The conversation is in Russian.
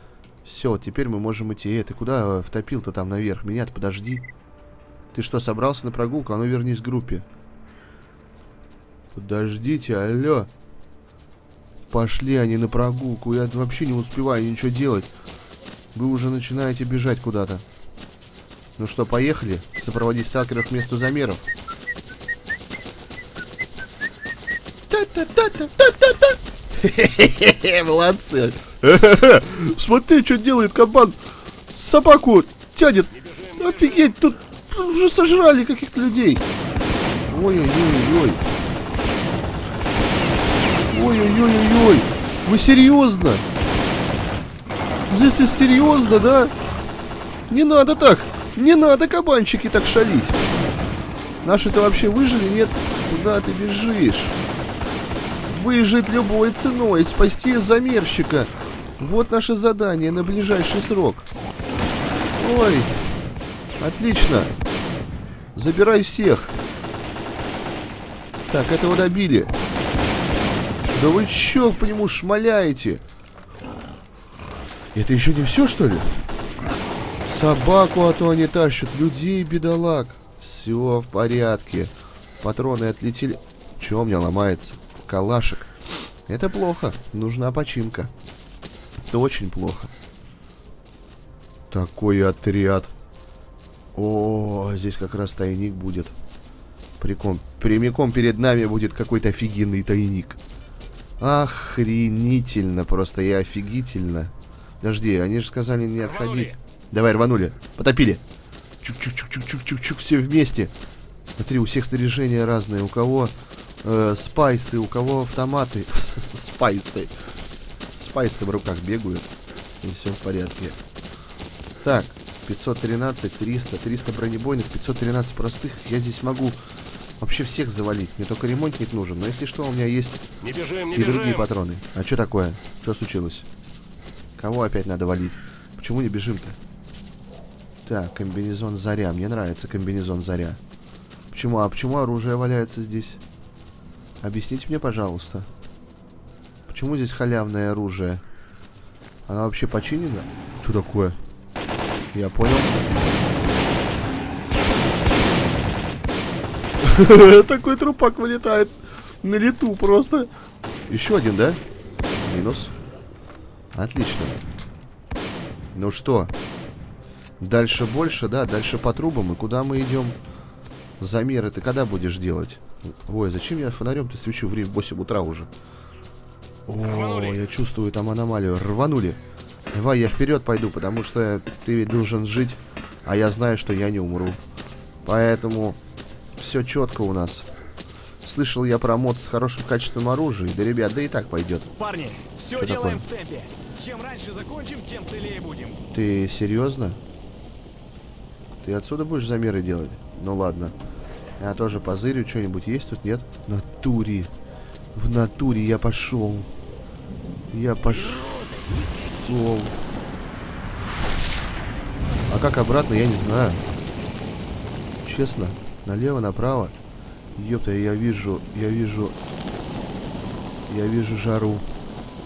Все, теперь мы можем идти. Эй, ты куда э, втопил-то там наверх? Меня-то подожди. Ты что, собрался на прогулку? А ну вернись к группе. Подождите, алло. Пошли они на прогулку. Я вообще не успеваю ничего делать. Вы уже начинаете бежать куда-то. Ну что, поехали? Сопроводить сталкеров к месту замеров. Молодцы. Смотри, что делает кабан. Собаку тянет. Офигеть, тут уже сожрали каких-то людей. Ой-ой-ой-ой. Ой-ой-ой-ой. Вы серьезно? Здесь и серьезно, да? Не надо так. Не надо, кабанчики, так шалить. Наши-то вообще выжили? Нет? Куда ты бежишь? Выжить любой ценой, спасти замерщика. Вот наше задание на ближайший срок. Ой, отлично. Забирай всех. Так, этого добили. Да вы чё по нему шмаляете? Это еще не все, что ли? Собаку, а то они тащат. Людей, бедолаг. Все в порядке. Патроны отлетели. Че у меня ломается? Калашек. Это плохо. Нужна починка. Это очень плохо. Такой отряд. О, здесь как раз тайник будет. Приком, прямиком перед нами будет какой-то офигенный тайник. Охренительно просто, я офигительно. Подожди, они же сказали не отходить. Давай, рванули. Потопили. Чук-чук-чук-чук-чук-чук, все вместе. Смотри, у всех снаряжения разные. У кого э, спайсы, у кого автоматы. спайсы. Спайсы в руках бегают. И все в порядке. Так, 513, 300, 300 бронебойных, 513 простых. Я здесь могу вообще всех завалить. Мне только ремонтник нужен. Но если что, у меня есть не бежим, не и бежим. другие патроны. А что такое? Что случилось? Кого опять надо валить? Почему не бежим-то? Так, комбинезон Заря. Мне нравится комбинезон Заря. Почему? А почему оружие валяется здесь? Объясните мне, пожалуйста. Почему здесь халявное оружие? Она вообще починена? Что такое? Я понял. Такой трупак вылетает на лету просто. Еще один, да? Минус. Отлично. Ну что? Дальше больше, да? Дальше по трубам. И куда мы идем? Замеры ты когда будешь делать? Ой, зачем я фонарем-то свечу? Время 8 утра уже. О, я чувствую там аномалию. Рванули. Давай, я вперед пойду, потому что ты ведь должен жить, а я знаю, что я не умру. Поэтому все четко у нас. Слышал я про мод с хорошим качеством оружия. Да, ребят, да и так пойдет. Парни, все Что делаем такое? в темпе. Чем раньше закончим, тем целее будем. Ты серьезно? Ты отсюда будешь замеры делать? Ну ладно. Я тоже позырю, что-нибудь есть тут, нет? В натуре. В натуре я пошел. Я пошел. А как обратно, я не знаю. Честно. Налево, направо. Ёпта, я вижу, я вижу... Я вижу жару.